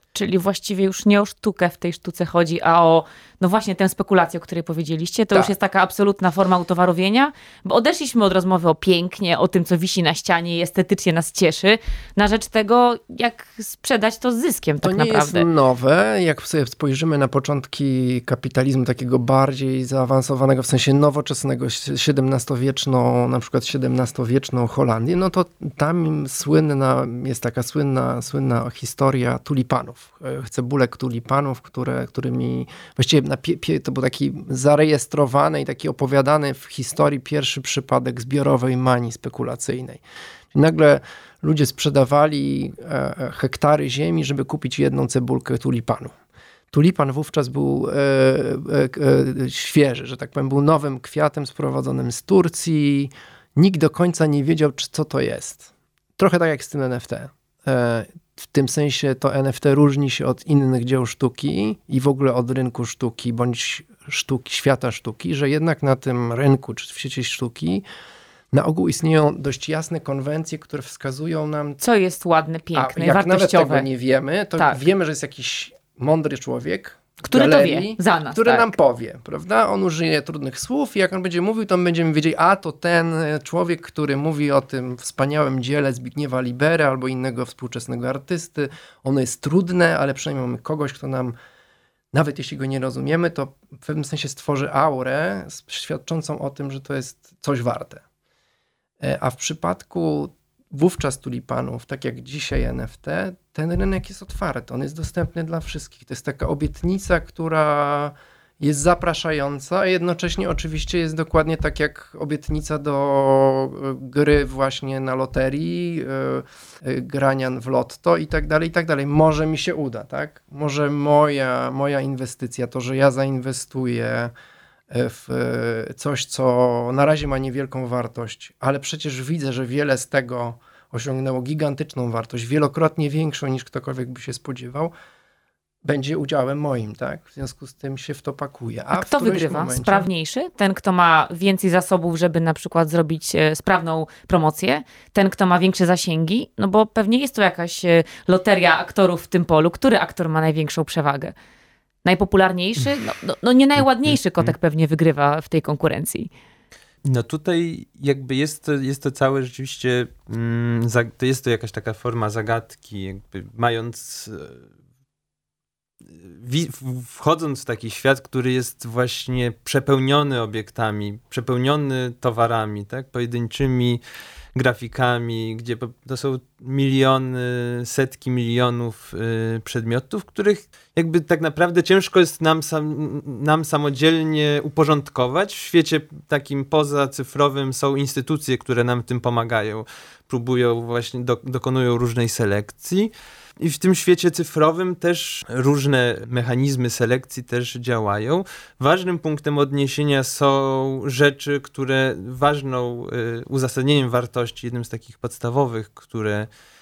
Czyli właściwie już nie o sztukę w tej sztuce chodzi, a o no właśnie tę spekulację, o której powiedzieliście. To tak. już jest taka absolutna forma utowarowienia, bo odeszliśmy od rozmowy o pięknie, o tym, co wisi na ścianie i estetycznie nas cieszy, na rzecz tego, jak sprzedać to z zyskiem to tak naprawdę. To jest nowe. Jak sobie spojrzymy na początki kapitalizmu takiego bardziej zaawansowanego, w sensie nowoczesnego, XVII-wieczną, na przykład XVII-wieczną Holandię, no to tam słynna, jest taka słynna, słynna historia tulipanów cebulek tulipanów, które, którymi właściwie na to był taki zarejestrowany i taki opowiadany w historii pierwszy przypadek zbiorowej manii spekulacyjnej. nagle ludzie sprzedawali e, e, hektary ziemi, żeby kupić jedną cebulkę tulipanu. Tulipan wówczas był e, e, e, świeży, że tak powiem, był nowym kwiatem sprowadzonym z Turcji. Nikt do końca nie wiedział, czy, co to jest. Trochę tak jak z tym NFT w tym sensie to NFT różni się od innych dzieł sztuki i w ogóle od rynku sztuki bądź sztuki, świata sztuki, że jednak na tym rynku czy w sieci sztuki na ogół istnieją dość jasne konwencje, które wskazują nam. Co jest ładne, piękne, a jak wartościowe. nawet tego nie wiemy, to tak. wiemy, że jest jakiś mądry człowiek, który galerii, to wie za nas. Który tak. nam powie, prawda? On użyje trudnych słów i jak on będzie mówił, to my będziemy wiedzieć, a to ten człowiek, który mówi o tym wspaniałym dziele Zbigniewa Libery albo innego współczesnego artysty. Ono jest trudne, ale przynajmniej mamy kogoś, kto nam, nawet jeśli go nie rozumiemy, to w pewnym sensie stworzy aurę świadczącą o tym, że to jest coś warte. E, a w przypadku wówczas tulipanów, tak jak dzisiaj NFT, ten rynek jest otwarty, on jest dostępny dla wszystkich. To jest taka obietnica, która jest zapraszająca, a jednocześnie oczywiście jest dokładnie tak jak obietnica do e, gry właśnie na loterii, yy, grania w lotto i tak dalej, i tak dalej. Może mi się uda, tak? Może moja, moja inwestycja, to, że ja zainwestuję w coś, co na razie ma niewielką wartość, ale przecież widzę, że wiele z tego osiągnęło gigantyczną wartość, wielokrotnie większą niż ktokolwiek by się spodziewał, będzie udziałem moim, tak? W związku z tym się w to pakuje. A, A kto wygrywa? Momencie... Sprawniejszy? Ten, kto ma więcej zasobów, żeby na przykład zrobić e, sprawną promocję? Ten, kto ma większe zasięgi? No bo pewnie jest to jakaś e, loteria aktorów w tym polu. Który aktor ma największą przewagę? Najpopularniejszy? No, no, no nie najładniejszy kotek pewnie wygrywa w tej konkurencji. No tutaj jakby jest to, jest to całe rzeczywiście, mm, to jest to jakaś taka forma zagadki, jakby mając, e, wchodząc w taki świat, który jest właśnie przepełniony obiektami, przepełniony towarami, tak, pojedynczymi grafikami, gdzie to są miliony, setki milionów y, przedmiotów, których jakby tak naprawdę ciężko jest nam, sam, nam samodzielnie uporządkować. W świecie takim pozacyfrowym są instytucje, które nam tym pomagają, próbują właśnie, do, dokonują różnej selekcji. I w tym świecie cyfrowym też różne mechanizmy selekcji też działają. Ważnym punktem odniesienia są rzeczy, które ważną y, uzasadnieniem wartości, jednym z takich podstawowych, które